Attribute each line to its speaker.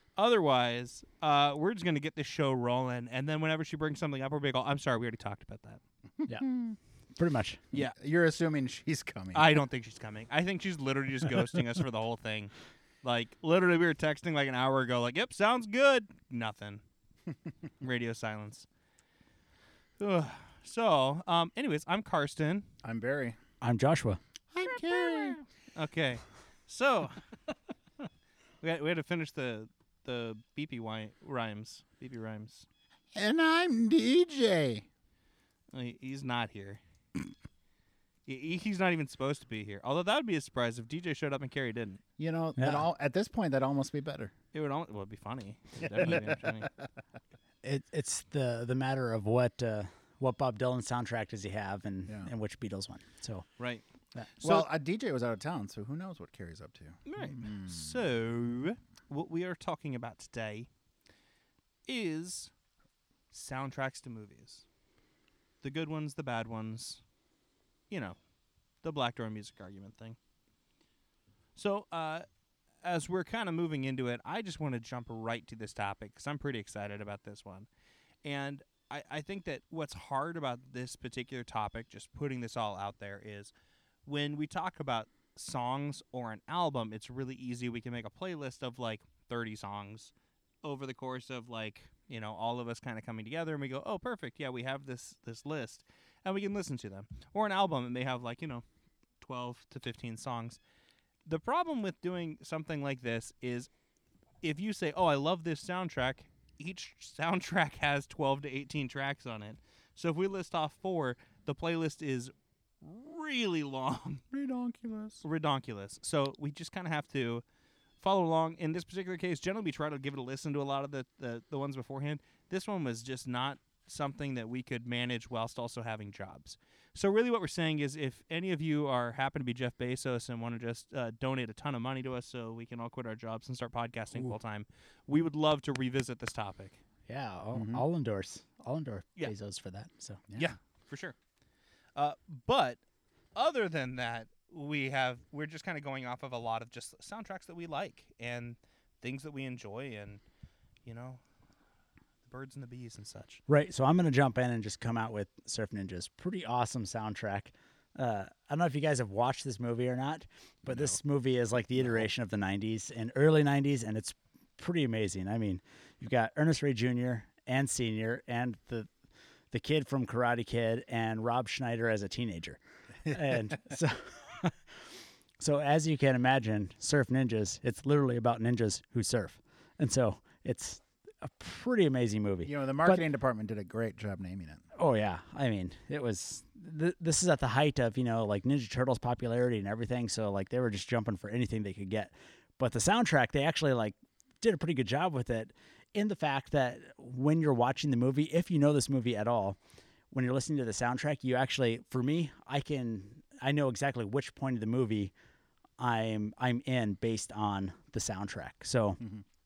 Speaker 1: Otherwise, uh, we're just going to get this show rolling, and then whenever she brings something up, we're going to go, I'm sorry, we already talked about that.
Speaker 2: Yeah, pretty much.
Speaker 1: Yeah.
Speaker 3: You're assuming she's coming.
Speaker 1: I don't think she's coming. I think she's literally just ghosting us for the whole thing. Like, literally, we were texting like an hour ago, like, yep, sounds good. Nothing. Radio silence. Ugh. So, um, anyways, I'm Karsten.
Speaker 3: I'm Barry.
Speaker 2: I'm Joshua.
Speaker 3: I'm Carrie.
Speaker 1: Okay. So, we had, we had to finish the the beepy wi- rhymes. Beepy rhymes.
Speaker 3: And I'm DJ.
Speaker 1: He- He's not here. He- he- He's not even supposed to be here. Although that would be a surprise if DJ showed up and Carrie didn't.
Speaker 3: You know, that
Speaker 2: Yeah.
Speaker 3: all, at this point, that'd almost be better.
Speaker 1: It would, al- well, it'd be funny. It'd definitely be funny.
Speaker 2: It, it's the the matter of what uh, what Bob Dylan soundtrack does he have, and
Speaker 3: Yeah.
Speaker 2: and which Beatles one. So
Speaker 1: Right.
Speaker 2: Yeah.
Speaker 1: So,
Speaker 3: well, uh, DJ was out of town, so who knows what Carrie's up to?
Speaker 1: Right.
Speaker 3: Hmm.
Speaker 1: So, what we are talking about today is soundtracks to movies. The good ones, the bad ones. You know, the Black Door music argument thing. So, uh, as we're kind of moving into it, I just want to jump right to this topic because I'm pretty excited about this one. And I, I think that what's hard about this particular topic, just putting this all out there, is when we talk about songs or an album, it's really easy. We can make a playlist of like 30 songs over the course of like, you know, all of us kind of coming together and we go, "Oh, perfect. Yeah, we have this this list." And we can listen to them. Or an album and they have like, you know, 12 to 15 songs. The problem with doing something like this is if you say, "Oh, I love this soundtrack," each soundtrack has 12 to 18 tracks on it. So if we list off 4, the playlist is really long
Speaker 3: Redonkulous.
Speaker 1: redonkulous. So we just kind of have to follow along. In this particular case, generally we try to give it a listen to a lot of the, the, the ones beforehand. This one was just not something that we could manage whilst also having jobs. So really what we're saying is if any of you are happen to be Jeff Bezos and want to just uh, donate a ton of money to us so we can all quit our jobs and start podcasting full time, we would love to revisit this topic.
Speaker 2: yeah, I'll,
Speaker 3: Mhm.
Speaker 2: I'll endorse. I'll endorse
Speaker 1: Yeah.
Speaker 2: Bezos for that. So
Speaker 1: Yeah. For sure. Uh, but other than that, we have we're just kind of going off of a lot of just soundtracks that we like and things that we enjoy and you know the birds and the bees and such.
Speaker 2: Right. So I'm going to jump in and just come out with Surf Ninjas. Pretty awesome soundtrack. Uh, I don't know if you guys have watched this movie or not, but this movie is like the iteration of the 90s and early 90s, and it's pretty amazing. I mean, you've got Ernest Ray Jr. and Senior, and the the kid from Karate Kid, and Rob Schneider as a teenager, and so. So as you can imagine, Surf Ninjas, it's literally about ninjas who surf. And so it's a pretty amazing movie.
Speaker 3: You know, the marketing department did a great job naming it.
Speaker 2: Oh yeah, I mean, it was. Th- this is at the height of you know like Ninja Turtles popularity and everything. So like they were just jumping for anything they could get. But the soundtrack, they actually like did a pretty good job with it. In the fact that when you're watching the movie, if you know this movie at all, when you're listening to the soundtrack, you actually, for me, I can I know exactly which point of the movie I'm I'm in based on the soundtrack. So
Speaker 3: Mhm.